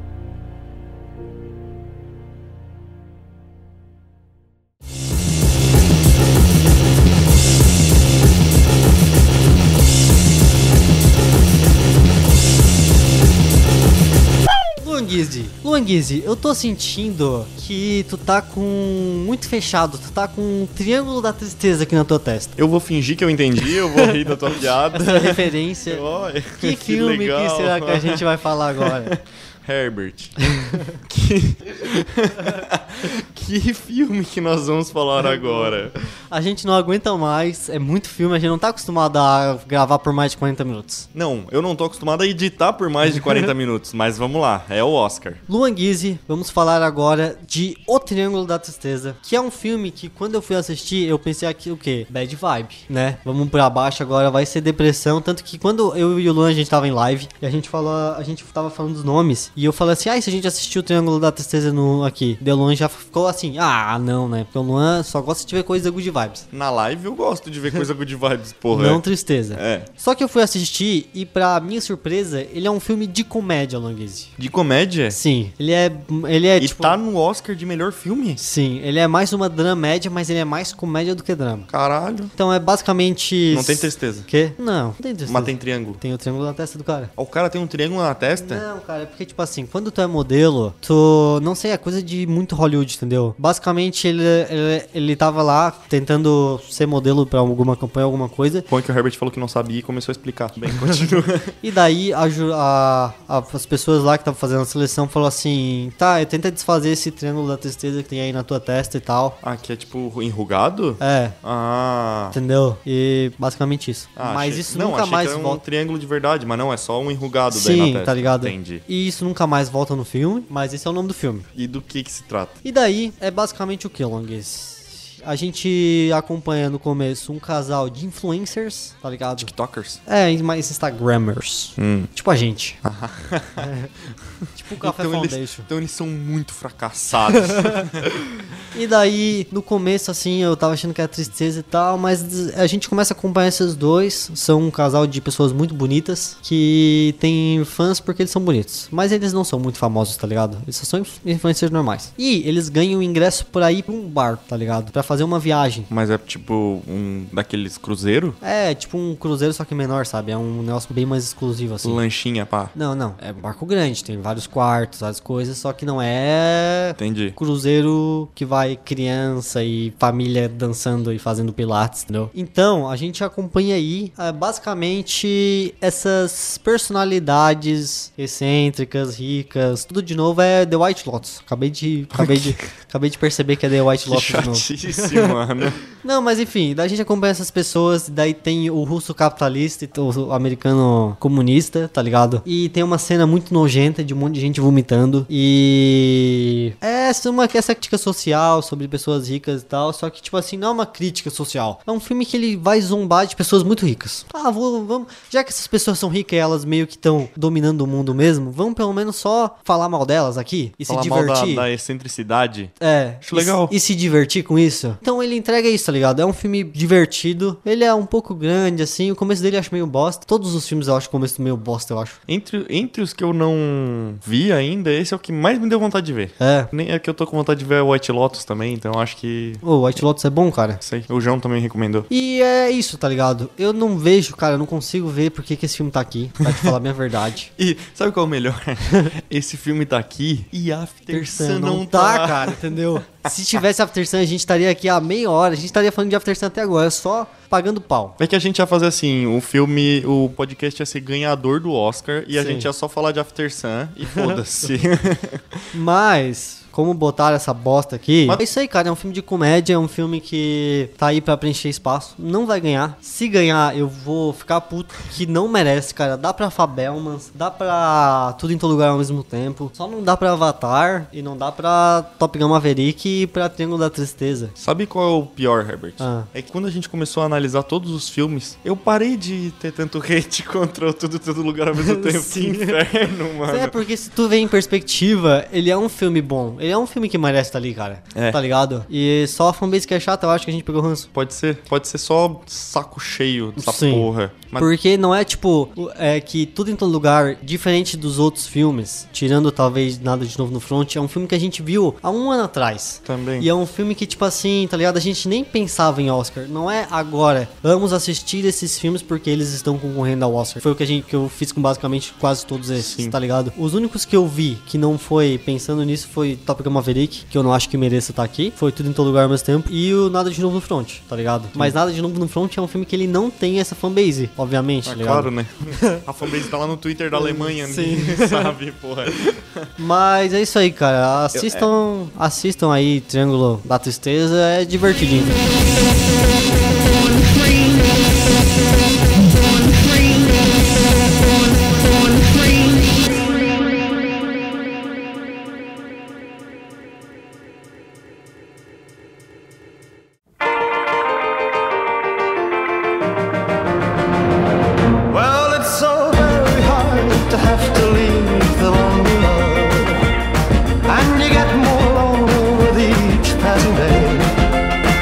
Luanguise, Luanguise, eu tô sentindo que tu tá com. muito fechado. Tu tá com um triângulo da tristeza aqui na tua testa. eu vou fingir que eu entendi, eu vou rir da tua piada. Essa é referência. Olha, Que, filme que será que a gente vai falar agora? Herbert. que... que filme que nós vamos falar agora? A gente não aguenta mais, é muito filme, a gente não tá acostumado a gravar por mais de 40 minutos. Não, eu não tô acostumado a editar por mais de 40 minutos, mas vamos lá, é o Oscar. Luan Guise, vamos falar agora de O Triângulo da Tristeza, que é um filme que quando eu fui assistir, eu pensei aqui o quê? Bad vibe, né? Vamos pra baixo agora, vai ser depressão, tanto que quando eu e o Luan a gente tava em live e a gente falou, a gente tava falando dos nomes e eu falei assim: "Ah, e se a gente assistir O Triângulo da Tristeza no aqui?" Daí o Luan já ficou assim: "Ah, não, né? Porque o Luan só gosta de ver coisa good vibes." Na live eu gosto de ver coisa good vibes, porra. Não tristeza. É. Só que eu fui assistir e, pra minha surpresa, ele é um filme de comédia, Longuise. De comédia? Sim, ele é. Ele é e tipo. tá no Oscar de melhor filme? Sim, ele é mais uma dramédia, mas ele é mais comédia do que drama. Caralho. Então é basicamente. Não tem tristeza. Quê? Não, não tem tristeza. Mas tem triângulo. Tem o triângulo na testa do cara. O cara tem um triângulo na testa? Não, cara, é porque, tipo tipo assim, quando tu é modelo, tu. Não sei, é coisa de muito Hollywood, entendeu? Basicamente, ele, ele, ele tava lá tentando ser modelo pra alguma campanha, alguma coisa. Põe que o Herbert falou que não sabia e começou a explicar. Bem, continua. E daí a ju- a- a- as pessoas lá que estavam fazendo a seleção falou assim: tá, tenta desfazer esse triângulo da tristeza que tem aí na tua testa e tal. ah, que é tipo enrugado? É, Ah. entendeu? E basicamente isso. Ah, Mas achei- isso não, nunca achei mais que era um volta. triângulo de verdade, mas não, é só um enrugado daí na Sim, testa. tá ligado? Entendi. E isso nunca mais volta no filme, mas esse é o nome do filme. E do que que se trata? E daí é basicamente o que, Longues? A gente acompanha no começo um casal de influencers, tá ligado? TikTokers? É, mais Instagrammers. Hum. Tipo a gente. É. Tipo o Café então, eles, Foundation. então eles são muito fracassados. E daí, no começo, assim, eu tava achando que era tristeza e tal, mas a gente começa a acompanhar esses dois. São um casal de pessoas muito bonitas que tem fãs porque eles são bonitos. Mas eles não são muito famosos, tá ligado? Eles só são inf- influencers normais. E eles ganham ingresso por aí pra um bar, tá ligado? Pra fazer uma viagem. mas é tipo um daqueles cruzeiro? É, tipo um cruzeiro, só que menor, sabe? É um negócio bem mais exclusivo, assim. Lanchinha, pá. Não, não. É um barco grande, tem vários quartos, várias coisas, só que não é Entendi. cruzeiro que vai criança e família dançando e fazendo pilates, entendeu? Então, a gente acompanha aí ah, basicamente essas personalidades excêntricas, ricas, tudo de novo é The White Lotus. Acabei de acabei de acabei de perceber que é The White Que Lotus de novo. chatice, mano. Não, mas enfim, daí a gente acompanha essas pessoas, daí tem o russo capitalista e o americano comunista, tá ligado? E tem uma cena muito nojenta de um monte de gente vomitando. E. É essa uma essa crítica social sobre pessoas ricas e tal. Só que, tipo assim, não é uma crítica social. É um filme que ele vai zombar de pessoas muito ricas. Ah, vou, vamos. Já que essas pessoas são ricas e elas meio que estão dominando o mundo mesmo, vamos pelo menos só falar mal delas aqui e Falar se mal da- divertir. da excentricidade. É. Acho e- legal. E, se divertir com isso. Então ele entrega isso, tá ligado? É um filme divertido. Ele é um pouco grande, assim. O começo dele eu acho meio bosta. Todos os filmes eu acho o começo meio bosta, eu acho. Entre, entre os que eu não vi ainda, esse é o que mais me deu vontade de ver. É. Nem é que eu tô com vontade de ver White Lotus também, então eu acho que. O White Lotus é bom, cara. Sei. O João também recomendou. E é isso, tá ligado? Eu não vejo, cara, eu não consigo ver por que que esse filme tá aqui, pra te falar a minha verdade. E sabe qual é o melhor? esse filme tá aqui e After Sun não tá. tá, cara, entendeu? Se tivesse After Sun, a gente estaria aqui há meia hora, a gente estaria falando de After Sun até agora, só pagando pau. É que a gente ia fazer assim, o filme, o podcast ia ser ganhador do Oscar e a Sim. gente ia só falar de After Sun e foda-se. Mas, como botaram essa bosta aqui. Mas- É isso aí, cara. É um filme de comédia, é um filme que tá aí pra preencher espaço. Não vai ganhar. Se ganhar, eu vou ficar puto, que não merece, cara. Dá pra Fabelmans, dá pra tudo em todo lugar ao mesmo tempo. Só não dá pra Avatar e não dá pra Top Gun Maverick e pra Triângulo da Tristeza. Sabe qual é o pior, Herbert? Ah. É que quando a gente começou a analisar todos os filmes, eu parei de ter tanto hate contra o tudo, todo lugar ao mesmo tempo. que Sim. inferno, mano. É, porque se tu vê em perspectiva, ele é um filme bom. Ele é um filme que merece estar ali, cara. É. Tá ligado? E só a fanbase que é chata, eu acho que a gente pegou ranço. Pode ser, pode ser só saco cheio dessa Sim. porra. Mas Porque não é tipo, o- é que tudo em todo lugar, diferente dos outros filmes, tirando talvez nada de novo no front, é um filme que a gente viu há um ano atrás. também. E é um filme que, tipo assim, tá ligado? A gente nem pensava em Oscar. Não é agora. Vamos assistir esses filmes porque eles estão concorrendo ao Oscar. Foi o que, a gente, que eu fiz com basicamente quase todos esses, Sim. tá ligado? Os únicos que eu vi que não foi pensando nisso foi Top Gun Maverick, que eu não acho que mereça estar aqui. Foi tudo em todo lugar ao mesmo tempo. E o Nada de Novo no Front, tá ligado? Mas Nada de Novo no Front é um filme que ele não tem essa fanbase, obviamente, tá Ah, ligado? claro, né? A fanbase tá lá no Twitter da Alemanha, Sim. ninguém sabe, porra. Mas é isso aí, cara. Assistam, é. assistam aí Triângulo da Tristeza, é divertidinho. Well, it's so very hard to have to leave the one you love, and you get more lonely with each passing day.